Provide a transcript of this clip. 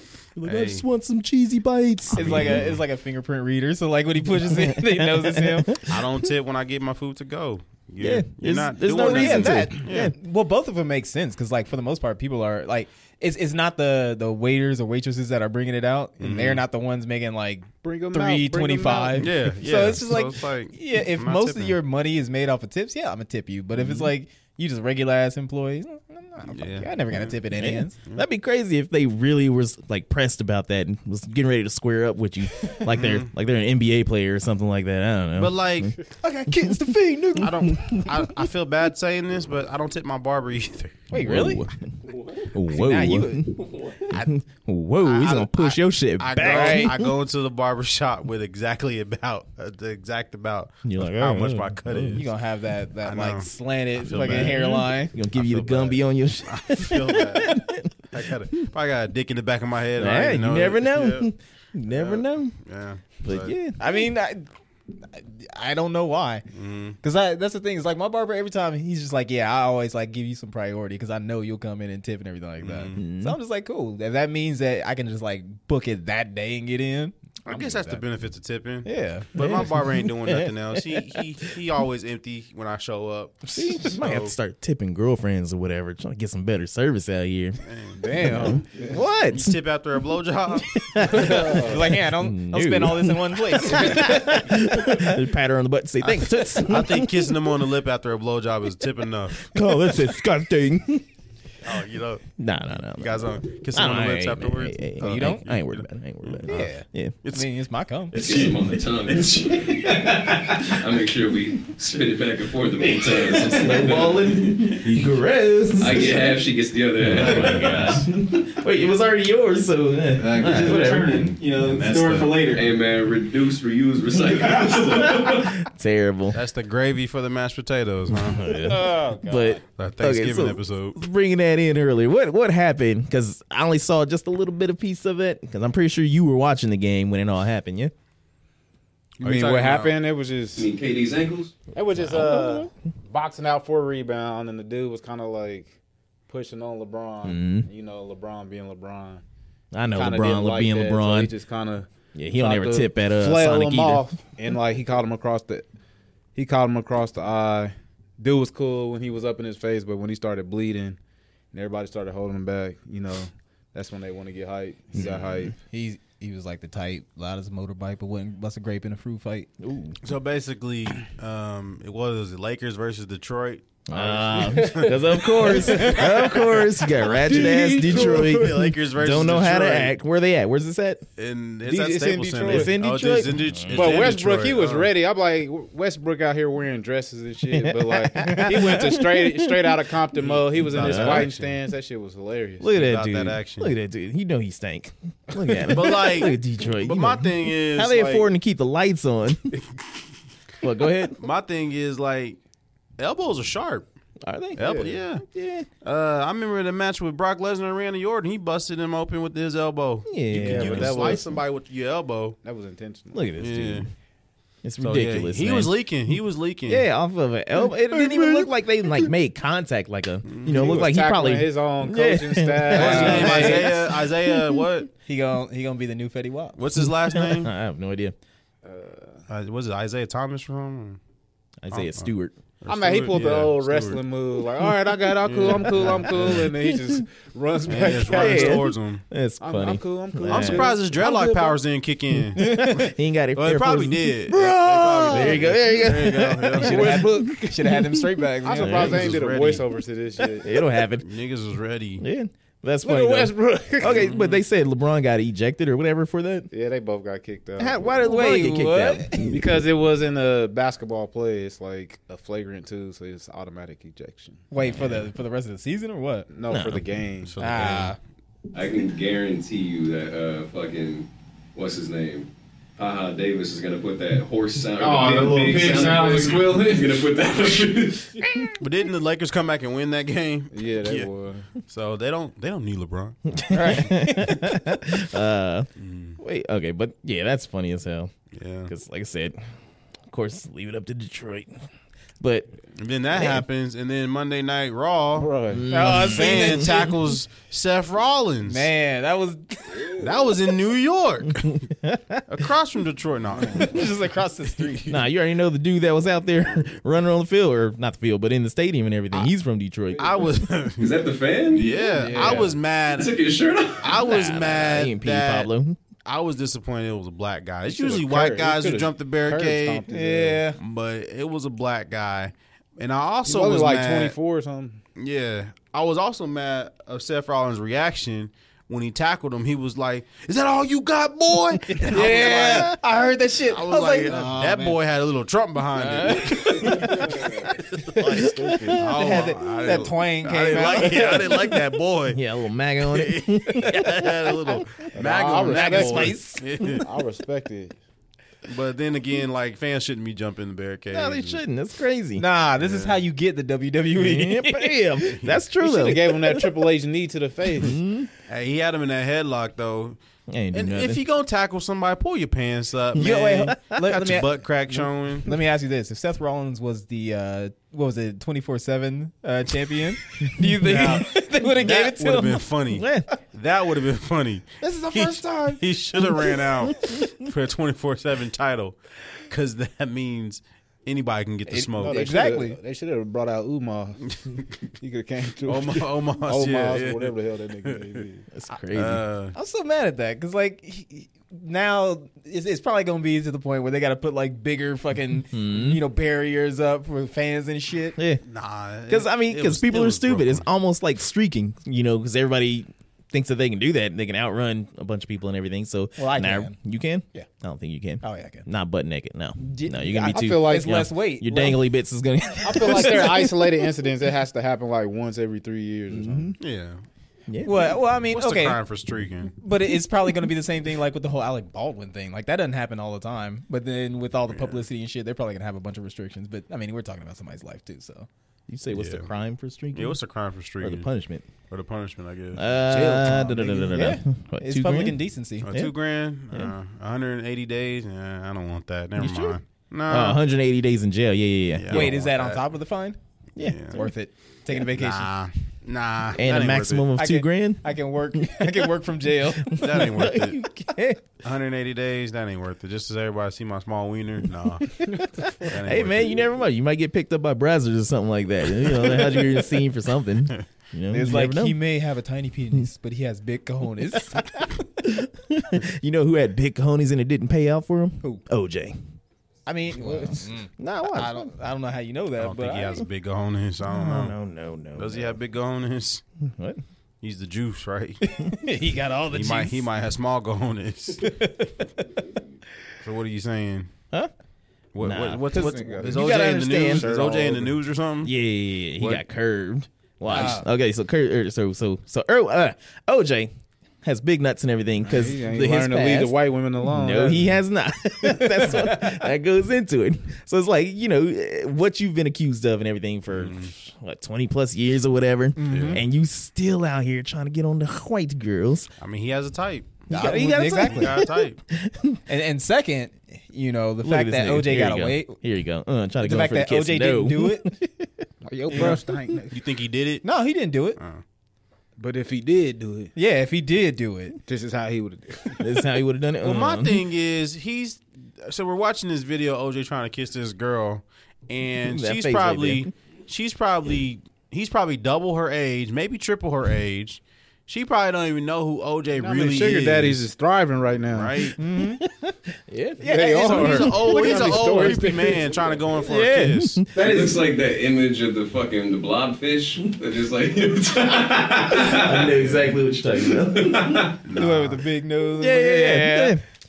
like, I Hey. just want some cheesy bites. It's like a it's like a fingerprint reader. So like when he pushes it, they knows it's him. I don't tip when I get my food to go. You're, Yeah, you're there's- not. there's no doing reason to. that. that. Yeah. Well, both of them make sense because, like, for the most part, people are like, it's it's not the the waiters or waitresses that are bringing it out, and they're not the ones making like Bring 'em out, bring 'em three twenty five. out. Mm-hmm. Yeah, So yeah. it's just So like, it's like, yeah, if I'm not most of tipping. Mm-hmm. your money is made off of tips, yeah, I'm gonna tip you. But if it's like you just regular ass employees, mm, I'm not, fuck Yeah. you. I never got to tip it in Man, hands. That'd be crazy if they really was like pressed about that and was getting ready to square up with you, like they're like they're an NBA player or something like that. I don't know. Mm-hmm. But like, I got kids to feed. Nigga. I don't. I, I feel bad saying this, but I don't tip my barber either. Wait, really? Whoa. Now Whoa. you- Whoa, he's I- gonna push your shit I go, back. I go into the barber shop with exactly about uh, the exact about You're of like, how oh, much oh, my cut oh. is. You gonna have that that I know. like slanted feel fucking bad. hairline? Gonna give I you the feel bad. Gumby on your shit. I feel bad. I got a, probably got a dick in the back of my head. and I Yeah, didn't you know never it. know. Yeah, You never Yeah. know. yeah. But yeah. I mean, I, I don't know why. Mm-hmm. Because I that's the thing. It's like my barber every time he's just like, yeah, I always like give you some priority because I know you'll come in and tip and everything like that. Mm-hmm. So I'm just like, cool. If that means that I can just like book it that day and get in. I guess that's the benefit to tipping. Yeah. But my barber ain't doing nothing else. He he he always empty when I show up. See, you might have to So- start tipping girlfriends or whatever, trying to get some better service out here. Damn. What? Tip after a blowjob. Oh. like, yeah, don't, don't spend No. all this in one place. Pat her on the butt and say, thanks, toots. I think kissing them on the lip after a blowjob is tip enough. oh, that's disgusting. Oh, you know, nah, nah, nah. you nah. guys on kissing I on don't- the I lips ain't- afterwards. I ain't- Oh, I ain't- You don't? I ain't worried about it. I ain't worried about it. Yeah. Yeah. I mean, it's my cum. It's shame on the tongue. I make sure we spit it back and forth the whole time. So Snowballing. Gross. I get half, she gets the other Oh half. Wait, it was already yours, so eh, I guess. eh, whatever. You know, that's store the- for later. hey man, reduce, reuse, recycle. Terrible. That's the gravy for the mashed potatoes, huh? Oh, God. But That Thanksgiving so- episode. bringing that in earlier, what what happened? Because I only saw just a little bit of piece of it. Because I'm pretty sure you were watching the game when it all happened. Yeah. You Are you mean talking what about- happened? It was just I mean, KD's ankles. it was just uh boxing out for a rebound, and the dude was kind of like pushing on LeBron. You know, LeBron being LeBron. I know Kinda Mm-hmm. Oh, LeBron didn't like being that, so LeBron. he just kind of yeah, he don't ever tip at uh, flail Sonic him either. off, and like he caught him across the he caught him across the eye. Dude was cool when he was up in his face, but when he started bleeding Mm-hmm. and everybody started holding him back, you know, that's when they want to get hype. He got hype. He's he was like the type, loud as a motorbike, but wouldn't bust a grape in a fruit fight. So basically, um, it was, the Lakers versus Detroit. Um, Because of course, of course, you got ratchet ass The Detroit. Lakers versus Don't know how to Detroit. act. Where they at? Where's this at? And These- it's at it's in Staples Center. Detroit. It's in Oh, it's Detroit? in Det- it's But in Westbrook, he Detroit. was Oh. ready. I'm like Westbrook out here wearing dresses and shit, but like he went to straight straight out of Compton mode. He was in his Nah. fighting stance. That shit was hilarious. Look at that About dude. that action. Look at that dude. He know he stank. Look at him. But like, Look at Detroit. But You my know. thing is, how they like, affording to keep the lights on? well, go ahead. My thing is like, elbows are sharp. Are they? Elbow, yeah. Yeah. Uh, I remember the match with Brock Lesnar and Randy Orton. He busted him open with his elbow. Yeah, you can, but you can that slice was- somebody with your elbow. That was intentional. Look at this Yeah, dude. It's So, yeah, ridiculous. he man. was leaking. He was leaking. Yeah, off of an elbow. It didn't even look like they like made contact. Like a you know, He looked was like he tackling probably his own Yeah. coaching What's his name? staff. Isaiah. Isaiah. What? He gon' he gonna be the new Fetty Wap. What's his last name? I have no idea. Uh, was it Isaiah Thomas from? Isaiah Uh-uh. Stewart. Or I mean, he Stewart? pulled the Yeah, old Stewart. wrestling move. Like, all right, I got, I'm cool, I'm cool, I'm cool, and then he just runs And he back. just out. runs Yeah. towards him. That's I'm, funny. I'm cool, I'm cool. Yeah. I'm surprised his dreadlock good, bro. powers didn't kick in. He ain't got it. Well, Air it probably Force- did. There you go. There you go. There you go. Yeah. Westbrook. Should have had them straight back. I'm man. surprised they ain't He's did a ready. voiceover to this shit. It'll happen. Niggas was ready. Yeah, that's funny. Look at though. Westbrook. Okay, but they said LeBron got ejected or whatever for that. Yeah, they both got kicked out. How, why did LeBron Wait, get kicked what? out? Because it wasn't a basketball play, it's like a flagrant two, so it's automatic ejection. Wait for the for the rest of the season or what? No, for the game. So, Ah, I can guarantee you that uh, fucking what's his name, Haha Davis is gonna put that horse sound. Oh, the little pig sound effect. He's gonna put that. But didn't the Lakers come back and win that game? Yeah, they Yeah. were. So they don't they don't need LeBron. Uh, Mm. wait. Okay, but yeah, that's funny as hell. Yeah. Because like I said, of course, leave it up to Detroit. But And then that happens, and then Monday Night Raw, Oh, a fan tackles Seth Rollins. man, that was That was in New York, across from Detroit. No, just across the street. nah, you already know the dude that was out there running on the field, or not the field, but in the stadium and everything. He's from Detroit. I was. Is that the fan? Yeah, I was mad. Took his shirt off. I was Nah, mad he ain't Petey that Pablo. I was disappointed. It was a black guy. It's He should've usually white curved. He guys who should've jump the curb barricade, stomped his ass. but it was a black guy. And I also So he was was like mad- 24 or something. Yeah, I was also mad of Seth Rollins' reaction when he tackled him. He was like, "Is that all you got, boy?" And I was like- I heard that shit. I was, like, "That boy had a little Trump behind it." Like, I don't- had that- I that didn't- twang I came didn't out. Like, yeah, I didn't like that boy. Yeah, a little mag on it. I had a little maggle I on that respect boy. I respect it. But then again, like fans shouldn't be jumping the barricade. no, they shouldn't. That's crazy. nah, this is how you get the E. WWE. Yep, bam. That's true though. They gave him that Triple H knee to the face. Hey, he had him in that headlock though. Ain't do And nothing. if you gonna tackle somebody, pull your pants up, man. Yo, wait, let- Got let your me- butt crack showing. Let me ask you this: If Seth Rollins was the uh, what was it, twenty four seven uh, champion, do you think Now, they would have gave it That would to have him? been funny. Yeah. That would have been funny. this is the He- first time. He should have ran out for a 24 7 title because that means anybody can get the No, smoke. they Exactly. should've- They should have brought out Umar. he could have came through. Omar, Omar, Omar, yeah, yeah. whatever the hell that nigga may be. That's crazy. Uh, I'm so mad at that because like he, he- now it's, it's probably gonna be to the point where they got to put like bigger fucking Mm-hmm. you know barriers up for fans and shit. yeah. nah. Because I mean, it because was- people it are was stupid. It's Brooklyn. almost like streaking, you know, because everybody thinks that they can do that. and They can outrun a bunch of people and everything. So Well, I now- can. You can? Yeah. I don't think you can. Oh yeah, I can. Not butt naked. No. D- No, you're gonna I- be too. I feel like you it's less weight. Your Well- dangly bits is gonna. I feel like they're isolated incidents. It has to happen like once every three years Mm-hmm. or something. Yeah. yeah. Well, well, I mean, What's okay, the crime for streaking? but it- it's probably going to be the same thing like with the whole Alec Baldwin thing. Like that doesn't happen all the time. But then with all the publicity and shit, they're probably going to have a bunch of restrictions. But I mean, we're talking about somebody's life too, so You say what's the Yeah. crime for streaking? Yeah, what's the crime for Mm-hmm. or streaking? the punishment? Or the punishment, I guess. Uh, time, da- da- da- da- da- yeah. da. What, it's two public grand? indecency. Uh, Yeah. Two grand, uh, 180 days. Nah, I don't want that. Never You sure? Uh, mind. Nah. 180 days in jail. Yeah, yeah, yeah. Yeah. Wait, is want that on that. top of the fine? Yeah. Yeah. It's worth it. Taking a vacation. Nah, nah. that ain't And worth a it. maximum of I two can- grand. I can work. I can work from jail. That ain't worth You it. can't. 180 days. That ain't worth it. Just as everybody see my small wiener. Nah. Hey man, you never know. You might get picked up by Brazzers or something like that. You know, how'd you get seen for something? You know, It's you like never know. he may have a tiny penis, but he has big cojones. you know who had big conies and it didn't pay out for him? Who? OJ. I mean, Nah, I don't, I don't know how you know Mm-hmm. that, I don't but think he I- has big cojones. I don't know. No, no, no. Does he have big cojones? What? He's the juice, right? he got all the he juice. might he might have small cojones. so what are you saying? Huh? What, Nah. what, what's This what's nigga- is You gotta OJ in the news? understand- Is OJ in the news or something? Yeah, yeah, yeah, yeah. he What? got curved. Watch. okay, so cur- er, so so so er, uh, OJ has big nuts and everything because He ain't his past. learning to leave the white women alone. No, That- he has not. That's what that goes into it. So it's like you know eh, what you've been accused of and everything for what twenty plus years or whatever, Mm-hmm. and you still out here trying to get on the white girls. I mean, he has a type. I gotta- you would- gotta He exactly. got a type. and, and second, you know, the Look at fact this that nigga. OJ Here you got go. away. Here you go. Uh, trying to The go fact for the that kiss. OJ no. didn't do it. Your brush stank. You think he did it? No, he didn't do it. But if he did do it, Yeah, if he did do it, this is how he would have did it. This is how he would have done it. Well, my Um, thing is, he's so we're watching this video. OJ trying to kiss this girl, and That she's face right probably, there. she's probably, he's probably double her age, maybe triple her age. She probably don't even know who OJ I mean, really sugar is. daddies is thriving right now. right? Yeah. They it's- are. He's an old, Look he's how an many old stories creepy there is. man trying to go in for Yeah. a kiss. That is like that image of the fucking the blobfish. That just like I know exactly what you're talking about. the one with the big nose. yeah, yeah, yeah.